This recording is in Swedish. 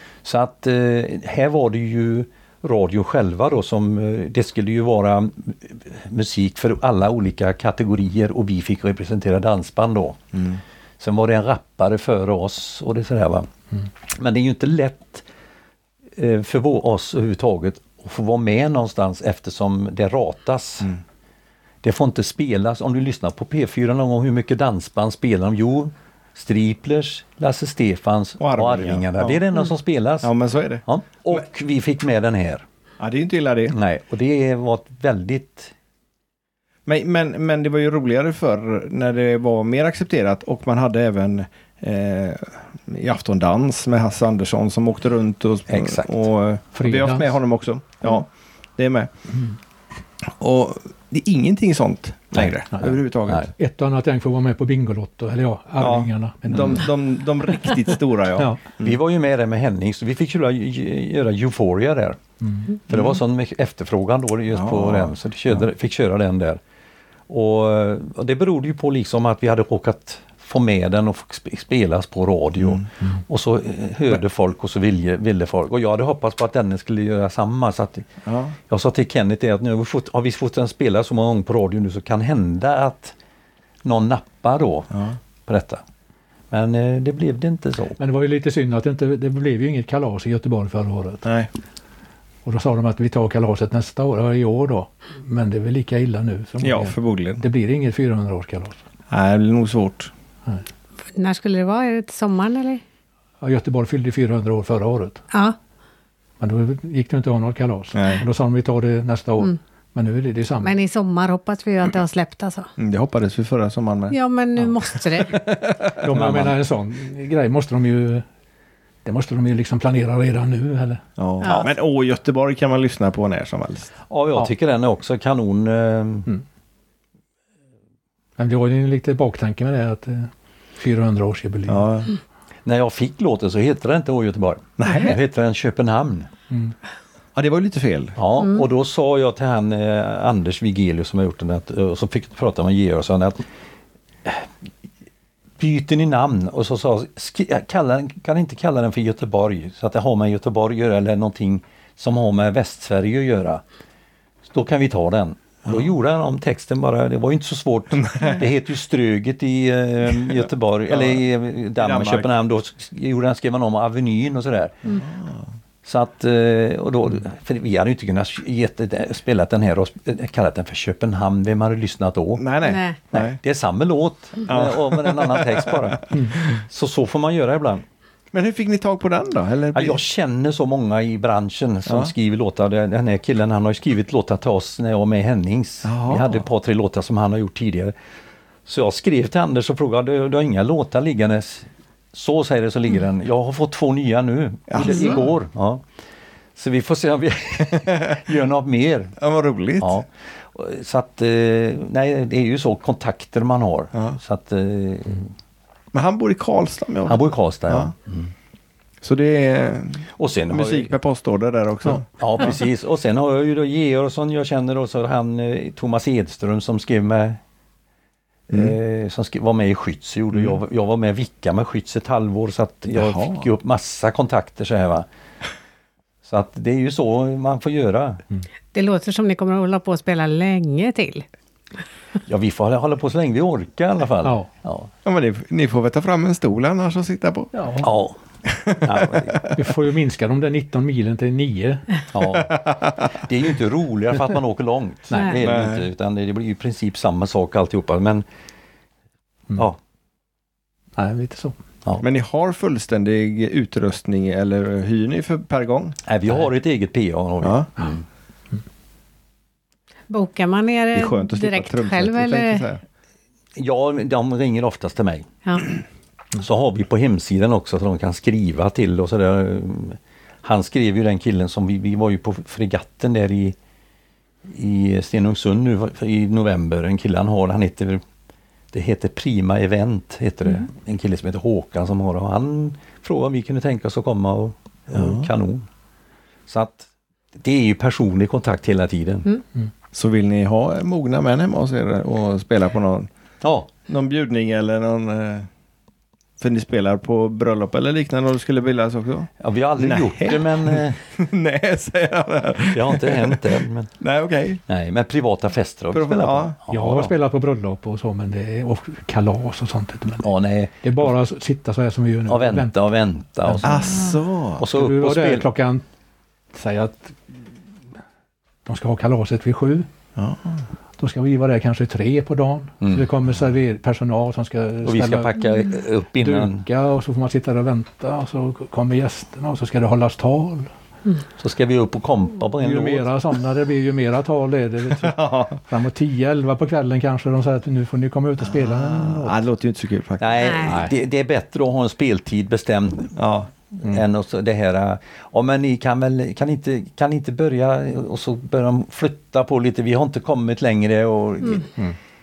Så att eh, här var det ju radio själva då som eh, det skulle ju vara eh, musik för alla olika kategorier och vi fick representera dansband då. Sen var det en rappare före oss och det sådär va. Men det är ju inte lätt eh, för vår, oss överhuvudtaget att få vara med någonstans eftersom det ratas. Mm. Det får inte spelas. Om du lyssnar på P4 någon gång, hur mycket dansband spelar de? Jo, Striplers, Lasse Stefans och Och Arvingarna. Arvingarna. Ja. Det är det enda som spelas. Ja men så är det. Ja. Och vi fick med den här. Ja det är ju inte illa det. Nej, och det var ett väldigt... Men, men, men det var ju roligare förr när det var mer accepterat och man hade även eh, i Aftondans med Hasse Andersson som åkte runt och... Exakt. Och, och vi har haft Fridans. med honom också. Mm. Ja, det är med. Och det är ingenting sånt längre Nej. överhuvudtaget. Nej. Ett och annat gäng får vara med på Bingolotto, eller ja, Arvingarna. Men, De, de, de riktigt stora ja. ja. Mm. Vi var ju med där med Henning, så vi fick göra, göra Euphoria där. För det var sån mycket efterfrågan då just på den, så vi körde, fick köra den där. Och, och det berodde ju på liksom att vi hade råkat få med den och få sp- spelas på radio. Och så eh, hörde folk och så ville, ville folk. Och jag hade hoppats på att den skulle göra samma. Så att Ja. Jag sa till Kenneth det att nu har vi fått, har vi fått den spela så många gånger på radio nu så kan hända att någon nappar då på detta. Men eh, det blev det inte så. men det var ju lite synd att det, inte, det blev ju inget kalas i Göteborg förra året. Nej. Och då sa de att vi tar kalaset nästa år, ja, i år då. Men det är väl lika illa nu. Som det Ja, är. förmodligen. Det blir inget 400-årskalas. Nej, det blir nog svårt. När skulle det vara? Är det till sommaren eller? Ja, Göteborg fyllde 400 år förra året. Ja. Men då gick det inte att ha något kalas. Nej. Och då sa de vi tar det nästa år. Men nu är det detsamma. Men i sommar hoppas vi ju att det har släppt alltså. Mm, Det hoppades vi förra sommaren med. Ja, men nu måste det. de, jag menar en sån grej måste de ju... Det måste de ju liksom planera redan nu eller? Ja. Men åh, Göteborg kan man lyssna på när som helst. Ja, jag Ja. tycker den är också kanon. eh, Men det var ju en liten baktanke med det att eh, 400-årsjubileum. Ja. När jag fick låten så hette den inte Å Göteborg. Nej. Då hette den Köpenhamn. ja, det var ju lite fel. Ja, och då sa jag till han eh, Anders Vigelius som har gjort den, att, eh, och så fick jag prata med Georg och sa han att eh, byter ni namn och så sa sk- kalla, kan ni inte kalla den för Göteborg så att det har med Göteborg att göra eller någonting som har med Västsverige att göra. Så då kan vi ta den. Och Då gjorde han om texten bara, det var ju inte så svårt. Det heter ju Ströget i eh, Göteborg, eller i eh, Danmark, Danmark. Köpenhamn. Då sk- gjorde han, skrev han om Avenyn och sådär. Så att, eh, och då, för vi hade ju inte kunnat gett, spelat den här och sp- kallat den för Köpenhamn, vem hade lyssnat då? Nej, nej. Nej. nej. Det är samma låt men- och med en annan text bara. Så så får man göra ibland. Men hur fick ni tag på den då? Eller Ja, jag känner så många i branschen som Ja. skriver låtar. Den den här killen han har ju skrivit låtar till oss när jag var med i Hennings. Jaha. Vi hade ett par tre låtar som han har gjort tidigare. Så jag skrev till Anders och frågade, "Du- du har inga låtar liggandes? Så säger det så ligger den. Jag har fått två nya nu, Jaså? i igår. Ja. Så vi får se om vi gör något mer. Ja, vad roligt. Ja. Och- Så att, eh, nej det är ju så kontakter man har. Ja. Så att, eh, Men han bor i Karlstad om jag han bor i Karlstad. Ja. Så det är Och sen har musik jag, per postorder där också. ja, precis. Och sen har jag ju då Georgsson jag känner och så han eh, Thomas Edström som skrev med Eh, som skri- var med i Schütz. Gjorde jag, jag var med och vicka med Schütz ett halvår så att jag Jaha. fick ju upp massa kontakter så här va. Så att det är ju så man får göra. Det låter som ni kommer att hålla på och spela länge till. Ja vi får hålla- hålla på så länge vi orkar i alla fall. Ja. Ja. Ja, men det, ni får väl ta fram en stol annars att sitta på. Ja, ja. ja vi får ju minska de där 19 milen till 9. Ja. Det är ju inte roligare för att man åker långt. Nej. Det, är det, ju Nej. inte, utan det det blir ju i princip samma sak alltihopa. Men ja, Mm. Nej, lite så. Men ni har fullständig utrustning eller hyr ni för, per gång? nej, vi har ett eget PA. Har vi. Ja. Bokar man er Det är skönt att slippa Eh, direkt trumsetet. själv tänkte jag eller? säga. Ja, de ringer oftast till mig. Ja. Så har vi på hemsidan också så de kan skriva till och sådär. Han skrev ju den killen som vi, vi var ju på fregatten där i, i Stenungsund nu i november. En kille han har, han heter Det heter Prima Event heter det. En kille som heter Håkan som har det. Och han frågade om vi kunde tänka oss att komma och ja. kanon. Så att det är ju personlig kontakt hela tiden. Så vill ni ha eh, mogna män hemma hos er eh, och spela på någon, Ja, någon bjudning eller någon... eh, För ni spelar på bröllop eller liknande och det skulle bildas också? ja, vi har aldrig Nej. gjort det men eh, Nej, säger han. där. det har inte hänt än. Men, Nej, okej. nej, men privata fester har vi Prov- spelat på. ja. Jag har spelat på bröllop och så, men det är, och kalas och sånt. Men Ja, nej. det är bara att sitta så här som vi gör nu. Och vänta och vänta. Och så, Asså. och så Du upp var och där spela. klockan, säg att de ska ha kalaset vid sju. Ja. Då ska vi vara där kanske tre på dagen. Mm. Så det kommer server- personal som ska Och vi ska packa upp innan. duka och så får man sitta där och vänta och så kommer gästerna och så ska det hållas tal. Så ska vi upp och kompa på en Ju låt. mera sådana det blir ju mera tal är det. Vet du. Framåt 10-11 på kvällen kanske de säger att nu får ni komma ut och spela. en Ah. låt. Ja, det låter ju inte så kul faktiskt. Nej, Nej. Det, det är bättre att ha en speltid bestämd. mm, Ja. Än och så det här, äh, ja men ni kan väl, kan ni inte, kan ni inte börja och så börjar de flytta på lite, vi har inte kommit längre och